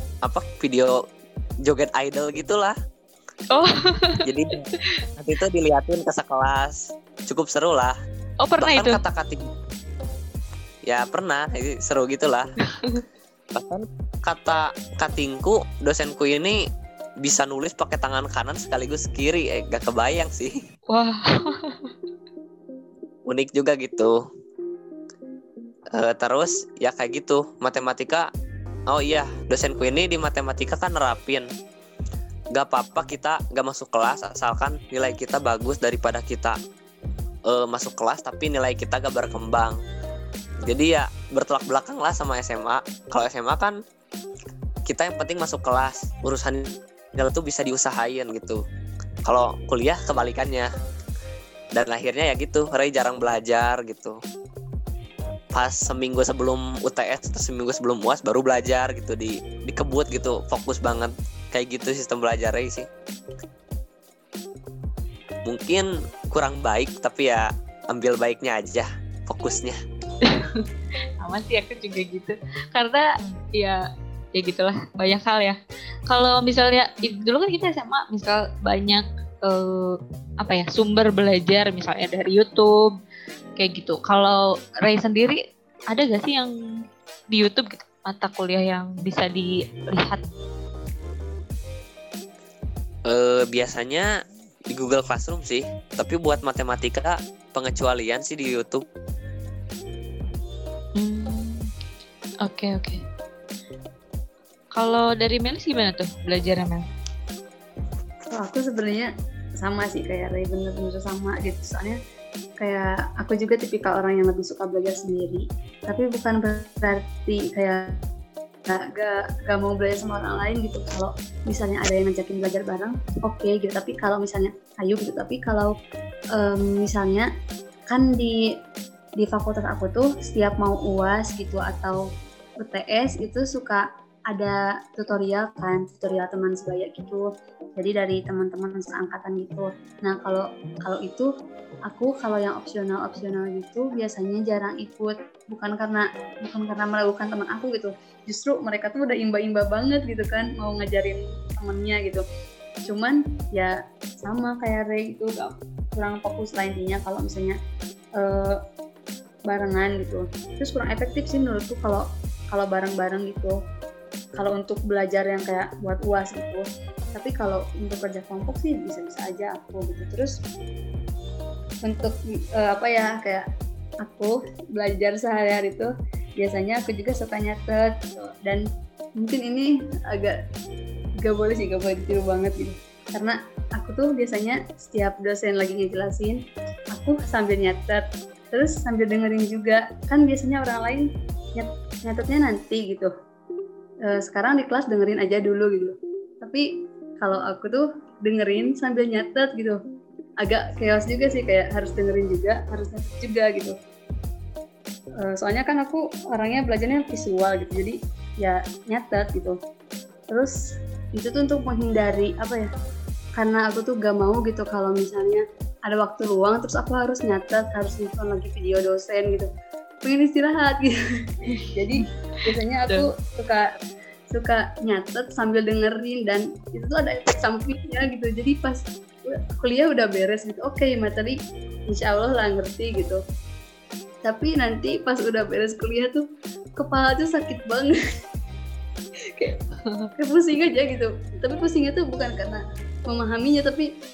apa video joget idol gitulah. Oh. Jadi nanti itu diliatin ke sekelas. Cukup seru lah. Oh, pernah Bahkan itu. kata-kata Ya, pernah. Ini seru gitulah. Bahkan kata katingku dosenku ini bisa nulis pakai tangan kanan sekaligus kiri eh gak kebayang sih wah unik juga gitu uh, terus ya kayak gitu. Matematika oh iya dosenku ini di matematika kan nerapin. Gak apa-apa kita gak masuk kelas asalkan nilai kita bagus daripada kita uh, masuk kelas tapi nilai kita gak berkembang. Jadi ya bertolak belakang lah sama SMA kalau SMA kan kita yang penting masuk kelas. Urusan itu bisa diusahain gitu. Kalau kuliah kebalikannya. Dan akhirnya ya gitu Ray jarang belajar gitu pas seminggu sebelum UTS atau seminggu sebelum UAS baru belajar gitu di dikebut gitu fokus banget. Kayak gitu sistem belajar Ray sih. Mungkin kurang baik tapi ya ambil baiknya aja fokusnya. Sama sih aku juga gitu. Karena ya ya gitulah banyak hal ya. Kalau misalnya dulu kan kita SMA misal banyak uh, apa ya sumber belajar misalnya dari YouTube kayak gitu. Kalau Ray sendiri ada gak sih yang di YouTube gitu mata kuliah yang bisa dilihat? Uh, biasanya di Google Classroom sih tapi buat matematika pengecualian sih di YouTube. Hmm, oke okay, oke. Okay. kalau dari Mel gimana tuh belajar Mel? Oh, aku sebenarnya sama sih kayak Ray bener-bener sama gitu. Soalnya kayak aku juga tipikal orang yang lebih suka belajar sendiri. Tapi bukan berarti kayak gak, gak, mau belajar sama orang lain gitu. Kalau misalnya ada yang ngajakin belajar bareng oke okay, gitu. Tapi kalau misalnya ayo gitu. Tapi kalau um, misalnya kan di di fakultas aku tuh setiap mau uas gitu atau UTS itu suka ada tutorial kan tutorial teman sebaya gitu jadi dari teman-teman seangkatan gitu. Nah kalau kalau itu aku kalau yang opsional opsional gitu biasanya jarang ikut. Bukan karena bukan karena melakukan teman aku gitu. Justru mereka tuh udah imba-imba banget gitu kan mau ngajarin temennya gitu. Cuman ya sama kayak Ray itu gak kurang fokus lah intinya kalau misalnya uh, barengan gitu. Terus kurang efektif sih menurutku kalau kalau bareng-bareng gitu. Kalau untuk belajar yang kayak buat uas gitu tapi kalau untuk kerja kelompok sih bisa-bisa aja aku gitu. Terus untuk uh, apa ya kayak aku belajar sehari-hari itu biasanya aku juga suka nyatet gitu. dan mungkin ini agak gak boleh sih gak boleh ditiru banget gitu. Karena aku tuh biasanya setiap dosen lagi ngejelasin aku sambil nyatet terus sambil dengerin juga. Kan biasanya orang lain nyat nyatetnya nanti gitu. Uh, sekarang di kelas dengerin aja dulu gitu. Tapi kalau aku tuh dengerin sambil nyatet gitu. Agak chaos juga sih kayak harus dengerin juga harus nyatet juga gitu. Uh, soalnya kan aku orangnya belajarnya visual gitu jadi ya nyatet gitu. Terus itu tuh untuk menghindari apa ya karena aku tuh gak mau gitu kalau misalnya ada waktu luang terus aku harus nyatet harus nonton lagi video dosen gitu. Pengen istirahat gitu. Jadi biasanya aku suka suka nyatet sambil dengerin dan itu tuh ada efek sampingnya gitu. Jadi pas kuliah udah beres gitu oke okay, materi insya Allah lah ngerti gitu. Tapi nanti pas udah beres kuliah tuh kepala tuh sakit banget. Kayak, pusing aja gitu. Tapi pusingnya tuh bukan karena memahaminya tapi